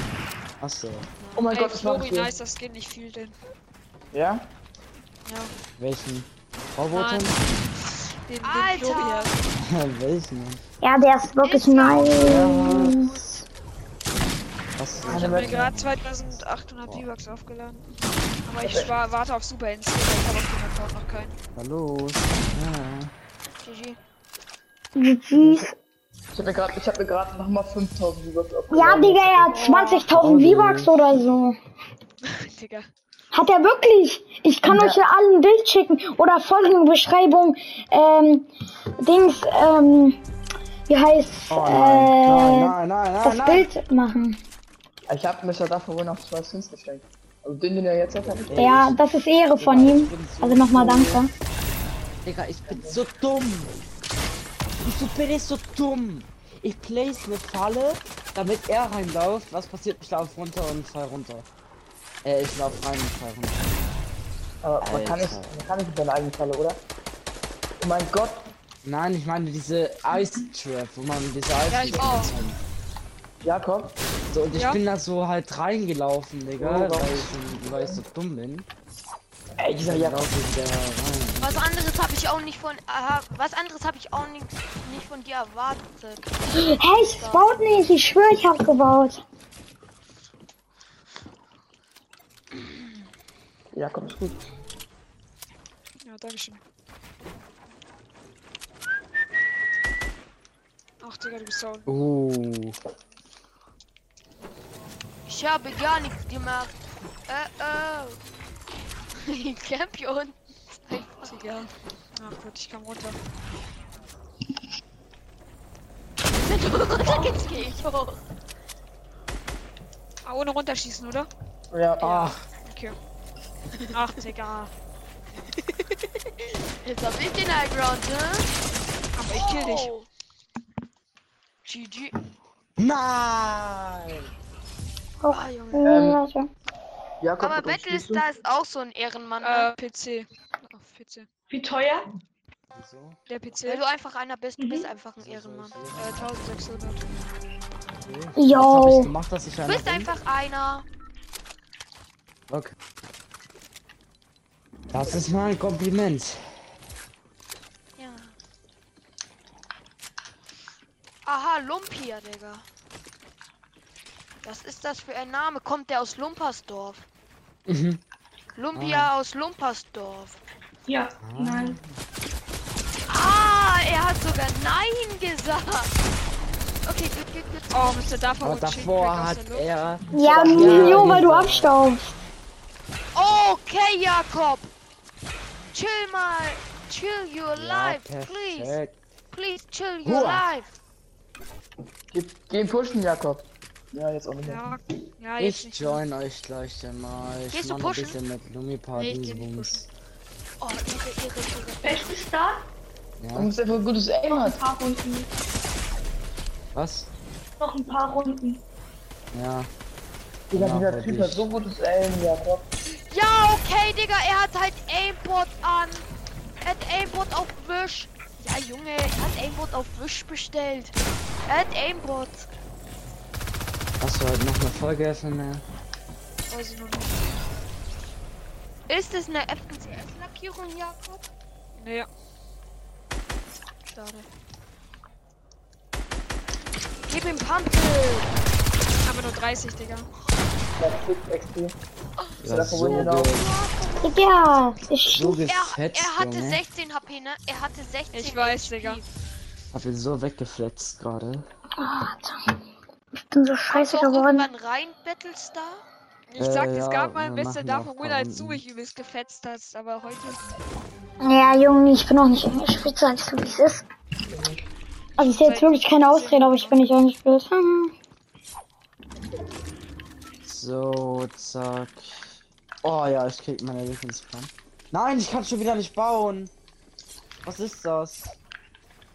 Achso, Oh mein Ey, Gott, das war Flori, nicht nice, das Skin, ich fühl den. Ja? welchen? Roboter? Den, den Alter! Flori hat. welchen? Ja, der ist wirklich nice. Was? Ich Alle habe mir Welt- gerade 2800 V-Bucks aufgeladen. Aber ich war, warte auf Super NC, weil ich habe auf dem Account noch keinen. Hallo? Ja. GG. GG's. Ich hab mir gerade, ich hab mir gerade nochmal 5000 Uhr Ja, Digga, er hat 20.000 V-Bucks oder so. Digga. Hat er wirklich? Ich kann euch ja allen ein Bild schicken oder folgende Beschreibung. Ähm, Dings, ähm, wie heißt, Oh nein, nein, äh, nein, nein, nein, das nein. Bild machen. Ich hab Mr. Duffy wohl noch zwei Skins geschenkt. Also den, den er jetzt hat, hab ich. Ey, Ja, das ist Ehre von ihm. Also nochmal danke. Digga, ich bin so dumm. Wieso bin ich so dumm? Ich place eine Falle, damit er reinläuft. Was passiert? Ich laufe runter und fall runter. Äh, ich lauf rein und fall runter. Aber man kann nicht, Alter. man kann nicht mit seiner eigenen Falle, oder? Oh mein Gott, Nein, ich meine diese Ice Trap, wo man diese Ice Ja, ich Trap auch. hat. Jakob, So, und ich Ja. bin da so halt reingelaufen, Digga, Oh, wow. weil, ich, weil ich so dumm bin. ey, dieser Dann Jakob. lauf ich da rein. Was anderes habe ich auch nicht von, aha, was anderes habe ich auch nicht, nicht von dir erwartet. Hey, ich baut nicht. Ich schwöre, ich hab gebaut. Jakob ist gut. Ja, dankeschön. Ach, Digga, du bist down. Oh. Uh, Ich habe gar nichts gemacht. Äh, äh. Champion. Digga. Ach gut, ich kam runter. Wenn du runtergehst, geh ich hoch. Ah, ohne runterschießen, oder? Ja, ach, Ach, Digga. Jetzt hab ich den Highground, ne? Aber ich kill dich. Oh, GG. nein! Ah, Oh, Junge. Ähm, Ja, ja. Jakob, Aber mit uns spielst du? Battlestar ist auch so ein Ehrenmann. ne? Äh, PC. Auf PC. Wie teuer? Wieso? Der Äh, PC. Weil Äh, du einfach einer bist, du bist einfach ein Ehrenmann. So, so, so. 1600. Was hab ich Yo. gemacht, dass ich Du einer bist bin? einfach einer. Okay. Das ist mal ein Kompliment. Ja. Aha, Lumpia, Digga. Was ist das für ein Name? Kommt der aus Lumpersdorf? Mhm. Lumpia aus Lumpersdorf. Ja, nein. Ah, er hat sogar Nein gesagt. Okay, gut, gut, gut. Oh, Mr. Daffer Aber und davor Schickcrack aus hat der Luft. er. Ja, Mio, weil du abstaubst. Okay, Jakob. Chill mal. Chill your Ja, life, please. perfekt. Please chill your Hua. life. Geh, geh ihn pushen, Jakob. Ja, jetzt auch nicht mehr. Ja, ja, jetzt Ich nicht. join euch gleich dann mal. Ich Gehst du mach ein pushen? bisschen mit Lumi Nee, Party ich geh nicht Bums. Oh, irre, irre, irre. Battlestar? Du Ja, musst einfach ein gutes Aim Noch hat. ein paar Runden. was? Noch ein paar Runden. Ja. Digga, Ja, dieser halt Typ nicht. hat so gutes Aim, Jakob. Ja, okay, Digga, er hat halt Aimbot an. Er hat Aimbot auf Wisch. Ja, Junge, er hat Aimbot auf Wisch bestellt. Er hat Aimbot. Hast du heute noch eine Folge FMR? Weiß ich noch nicht. Ist es eine FNCS-Lackierung, Jakob? Naja. Schade. Gib ihm Pumpe. Aber nur 30, Digga. Der kriegt XP. Ja, das so, wohl genau. ge Digga, ich so schieß. Er, gefetzt, er hatte Junge. 16 HP, ne? Er hatte 16 Ich weiß, Digga. Äh, Hab ihn so weggefletzt gerade. Ich bin so scheiße Ist auch geworden. irgendwann rein, Battlestar? Ich Äh, sagte, es ja, gab mal ein wir Beste machen davon, noch Win, als du Runden. mich übelst gefetzt hast, aber heute. Ja, Junge, ich bin auch nicht eingespielt, sag ich so, wie es ist. Also ist jetzt wirklich keine Ausrede, aber ich bin nicht eingespielt. Hm. So, zack. Oh ja, ich krieg meine Defense Plan. Nein, ich kann schon wieder nicht bauen. Was ist das?